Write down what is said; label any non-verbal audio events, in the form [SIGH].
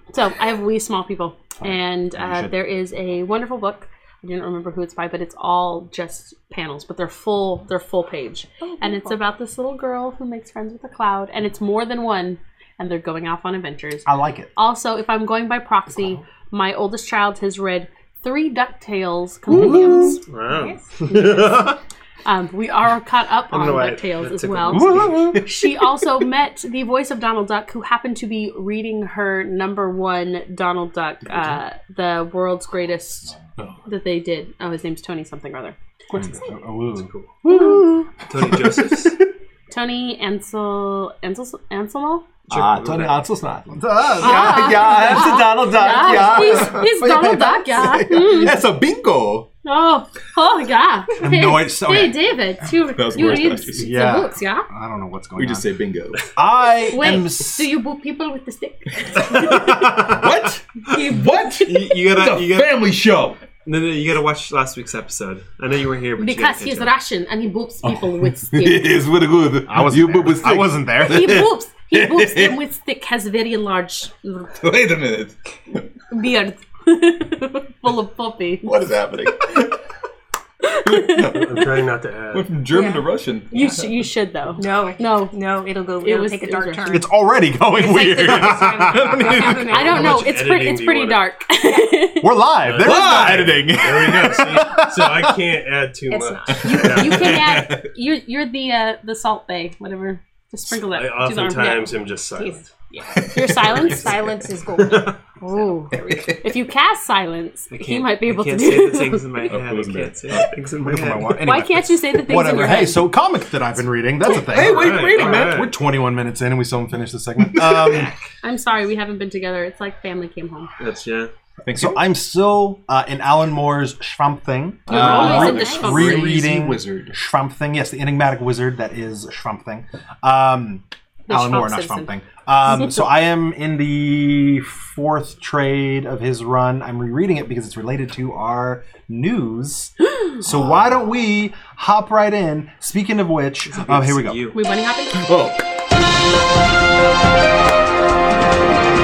So I have We Small People, and uh, should. there is a wonderful book. I didn't remember who it's by, but it's all just panels, but they're full. They're full page, and it's about this little girl who makes friends with a cloud, and it's more than one, and they're going off on adventures. I like it. Also, if I'm going by proxy, my oldest child has read three Ducktales compendiums. Wow. Um, we are caught up on know why Ducktales that as tickled well. [LAUGHS] me. she also met the voice of Donald Duck, who happened to be reading her number one Donald Duck, uh, the world's greatest that they did. Oh, his name's Tony something or other. Tony Josephs. Tony Ansel Ansel Anselmo. Ah, Tony Ansel's not. [LAUGHS] Ah, yeah, that's a Donald Duck. Yeah, Yeah. [LAUGHS] he's, he's Donald Duck. Yeah. Mm. That's a bingo. Oh, oh yeah. Hey, no, it's- oh, hey yeah. David, you, was you worse than I read just- yeah. the books, yeah? I don't know what's going We on. just say bingo. I Wait, am. do you boot people with the stick? what? What? you, you gotta, you gotta, Family show. no, no, you gotta watch last week's episode. I know you were here, but Because you he's gotta catch Russian and he boops Oh. people with stick. It is with a good. I wasn't. you there. with I wasn't [LAUGHS] there. [LAUGHS] he boops. He boops them with stick. Has very large Wait a minute. beard [LAUGHS] full of poppy. What is happening? I'm trying not to add. From German to Russian. You sh- you should though. No, No. no. It'll go. It'll was- take a it dark was- turn. It's already going weird. [LAUGHS] [LAUGHS] I [LAUGHS] don't know. much It's editing pretty. It's do [LAUGHS] you pretty wanna- dark. We're live. There's no Live. editing. There [LAUGHS] we go. See? [LAUGHS] So I can't add too It's much. [LAUGHS] you [LAUGHS] can add. You're you're the uh, the salt bay. Whatever. Just sprinkle that. I to the arm. oftentimes am just silent. Yeah. [LAUGHS] Your [LAUGHS] silence. Silence is golden. Ooh. If you cast silence, he might be able I to can't say do. [LAUGHS] the things in my Oh, head. I can't say the things in my head. Why can't you say the things in Whatever. your Hey, head? so comics that I've been reading. That's a thing. Hey, wait, Alright, wait a minute. alright. We're 21 minutes in and we still haven't finished the segment. Um, I'm sorry, we haven't been together. It's like family came home. That's yeah. so I'm still uh, in Alan Moore's Swamp Thing. You're Uh, Uh, always in the re- Swamp Thing. rereading Crazy wizard. Swamp Thing. Yes, the enigmatic wizard that is Swamp Thing. Um, Alan Swamp Moore, not Citizen. Swamp Thing. Um, so I am in the fourth trade of his run. I'm rereading it because it's related to our news. so why don't we hop right in? Speaking of which, oh, here we go. You. We bunny hopping. Oh. Whoa.